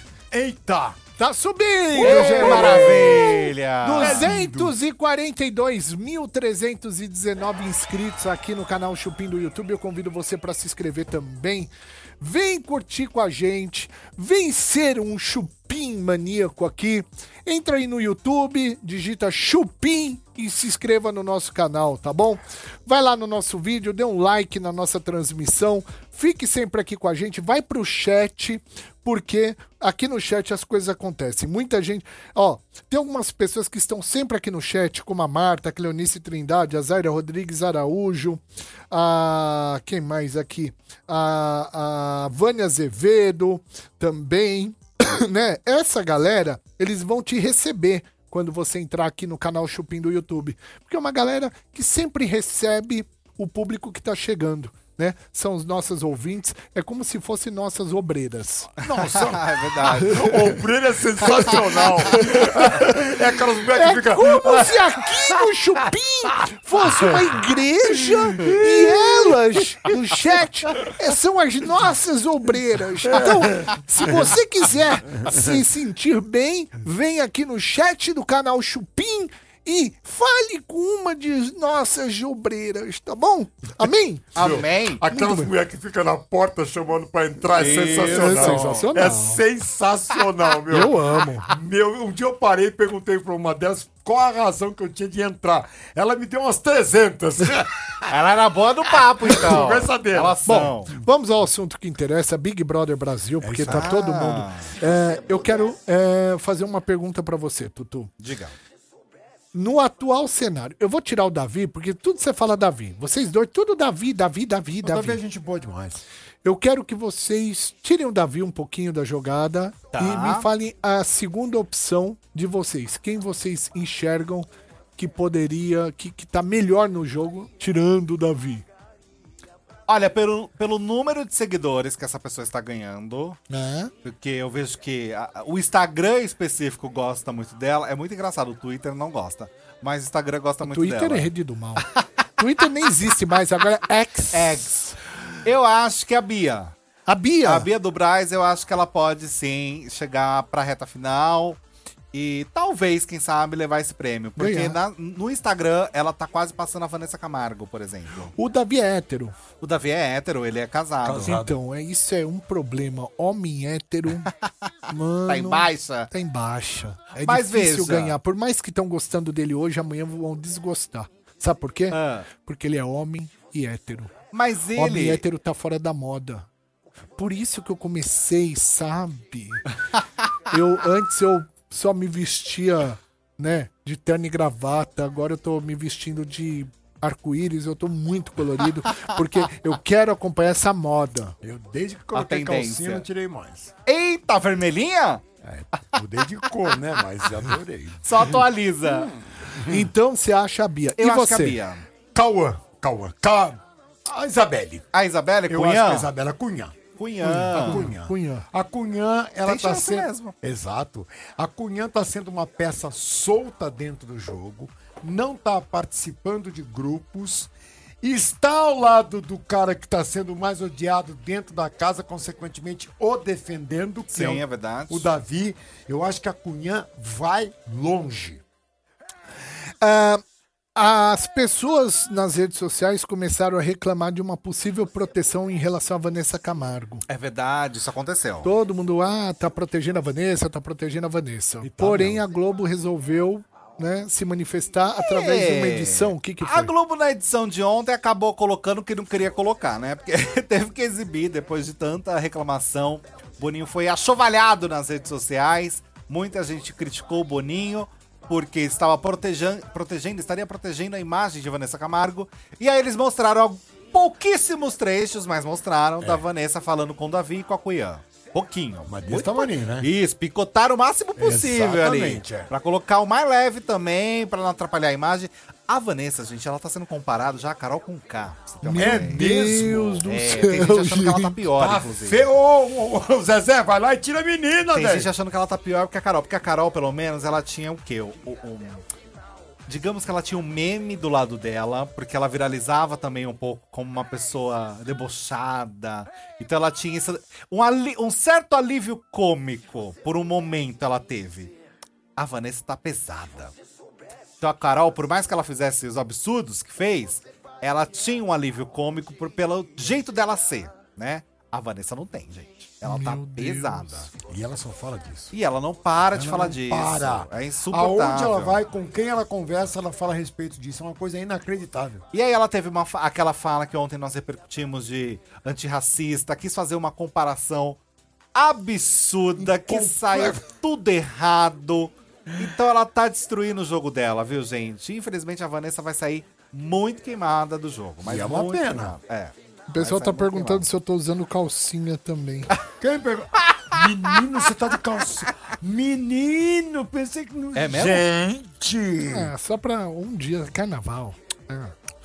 Eita! Tá subindo, é Que gente. maravilha! 242.319 inscritos aqui no canal Chupim do YouTube. Eu convido você para se inscrever também. Vem curtir com a gente, vem ser um chupim maníaco aqui. Entra aí no YouTube, digita chupim e se inscreva no nosso canal, tá bom? Vai lá no nosso vídeo, dê um like na nossa transmissão, fique sempre aqui com a gente, vai pro chat, porque aqui no chat as coisas acontecem. Muita gente. Ó, tem algumas pessoas que estão sempre aqui no chat, como a Marta, a Cleonice Trindade, a Zaira Rodrigues Araújo, a. Quem mais aqui? A, a Vânia Azevedo também. né? Essa galera, eles vão te receber quando você entrar aqui no canal Chupim do YouTube. Porque é uma galera que sempre recebe o público que tá chegando. né? São os nossos ouvintes, é como se fossem nossas obreiras. Nossa, Ah, é verdade. ombreira é sensacional. é aquelas mulheres que É ficam... como se aqui no Chupim fosse uma igreja e elas, no chat, eh, são as nossas obreiras. Então, se você quiser se sentir bem, vem aqui no chat do canal Chupim e fale com uma de nossas obreiras, tá bom? Amém? Amém. Ah, Aquelas mulheres que ficam na porta chamando pra entrar, é sensacional. É sensacional. É sensacional, meu. Eu amo. Tá. Meu, um dia eu parei e perguntei pra uma delas qual a razão que eu tinha de entrar. Ela me deu umas 300. Ela era boa do papo, então. Conversa dela. Elas Bom, são. vamos ao assunto que interessa, Big Brother Brasil, porque tá todo mundo. É, eu quero é, fazer uma pergunta pra você, Tutu. Diga. No atual cenário, eu vou tirar o Davi, porque tudo você fala Davi. Vocês dois, tudo Davi, Davi, Davi, Davi. gente é boa demais. Eu quero que vocês tirem o Davi um pouquinho da jogada e me falem a segunda opção de vocês. Quem vocês enxergam que poderia, que, que tá melhor no jogo, tirando o Davi. Olha, pelo, pelo número de seguidores que essa pessoa está ganhando, Né? porque eu vejo que a- a- o Instagram em específico gosta muito dela. É muito engraçado, o Twitter não gosta. Mas o Instagram gosta muito Twitter dela. é rede do mal. Twitter nem existe mais, agora é X. Ex. Eu acho que é a Bia. A Bia. A Bia do Braz, eu acho que ela pode sim chegar pra reta final e talvez, quem sabe, levar esse prêmio. Porque Ganhar. na- no Instagram ela tá quase passando a Vanessa Camargo, por exemplo. O Davi é hétero. O Davi é hétero, ele é casado. Então, é, isso é um problema. Homem hétero. mano. Tá em baixa. Tá em baixa. É Mas difícil veja. ganhar. Por mais que estão gostando dele hoje, amanhã vão desgostar. Sabe por quê? Ah. Porque ele é homem e hétero. Mas Homem ele. hétero tá fora da moda. Por isso que eu comecei, sabe? eu antes eu só me vestia, né, de terno e gravata. Agora eu tô me vestindo de arco-íris, eu tô muito colorido, porque eu quero acompanhar essa moda. Eu desde que coloquei tendência. calcinha não tirei mais. Eita, vermelhinha? É, mudei de cor, né? Mas adorei. Só atualiza. Então você acha a Bia. Hum. Eu e acho você? que a Bia. Cauã, Cauã, Cauã. A Isabelle. A Isabelle Eu acho que a Cunhã? Isabela Cunhã. A Cunhã. Cunhã. Cunhã. A Cunhã, ela Tem tá chance sendo. mesmo. Exato. A Cunhã tá sendo uma peça solta dentro do jogo, não tá participando de grupos, está ao lado do cara que tá sendo mais odiado dentro da casa, consequentemente o defendendo, que Sim, o- é verdade. o Davi. Eu acho que a Cunhã vai longe. Ah, As pessoas nas redes sociais começaram a reclamar de uma possível proteção em relação a Vanessa Camargo. É verdade, isso aconteceu. Todo mundo, ah, tá protegendo a Vanessa, tá protegendo a Vanessa. tá Porém, a Globo resolveu, né, se manifestar através de uma edição. O que que É. A foi? Globo, na edição de ontem, acabou colocando o que não queria colocar, né? Porque teve que exibir depois de tanta reclamação. Boninho foi achovalhado nas redes sociais. Muita gente criticou o Boninho porque estava protejan- protegendo, estaria protegendo a imagem de Vanessa Camargo. E aí eles mostraram al- pouquíssimos trechos, mas É. mostraram da Vanessa falando com o Davi e com a Cuiã. Pouquinho. Mas desse Muito tamanho, né? isso, picotar o máximo possível Exatamente, é. ali. Pra colocar o mais leve também, pra não atrapalhar a imagem. A Vanessa, gente, ela tá sendo comparada já a Carol com K. pra você ter uma É ideia. Deus do É, céu. tem gente achando que ela tá gente. pior, Tá inclusive. feio, ô, ô, ô, Zezé, vai lá e tira a menina, Tem gente velho. achando que ela tá pior que a Carol, porque a Carol, pelo menos, ela tinha o quê? O, o- um- digamos que ela tinha um meme do lado dela, porque ela viralizava também um pouco como uma pessoa debochada. Então ela tinha esse- um, ali- um certo alívio cômico, por um momento ela teve. A Vanessa tá pesada. Então a Carol, por mais que ela fizesse os absurdos que fez, ela tinha um alívio cômico por, pelo jeito dela ser, né? A Vanessa não tem, gente. Ela tá pesada. E ela só fala disso. E ela não para de Ela falar não disso. Para. É insuportável. Aonde ela vai, com quem ela conversa, ela fala a respeito disso. É uma coisa inacreditável. E aí ela teve uma, fa- aquela fala que ontem nós repercutimos de antirracista, quis fazer uma comparação absurda, que saiu tudo errado. Então ela tá destruindo o jogo dela, viu, gente? Infelizmente a Vanessa vai sair muito queimada do jogo. Mas E é uma muito pena. queimada. É. O pessoal Mas tá é muito perguntando queimado. se eu tô usando calcinha também. Quem pegou? Menino, você tá de calça. Menino, pensei que não. É mesmo? Gente! É, só pra um dia, carnaval. É.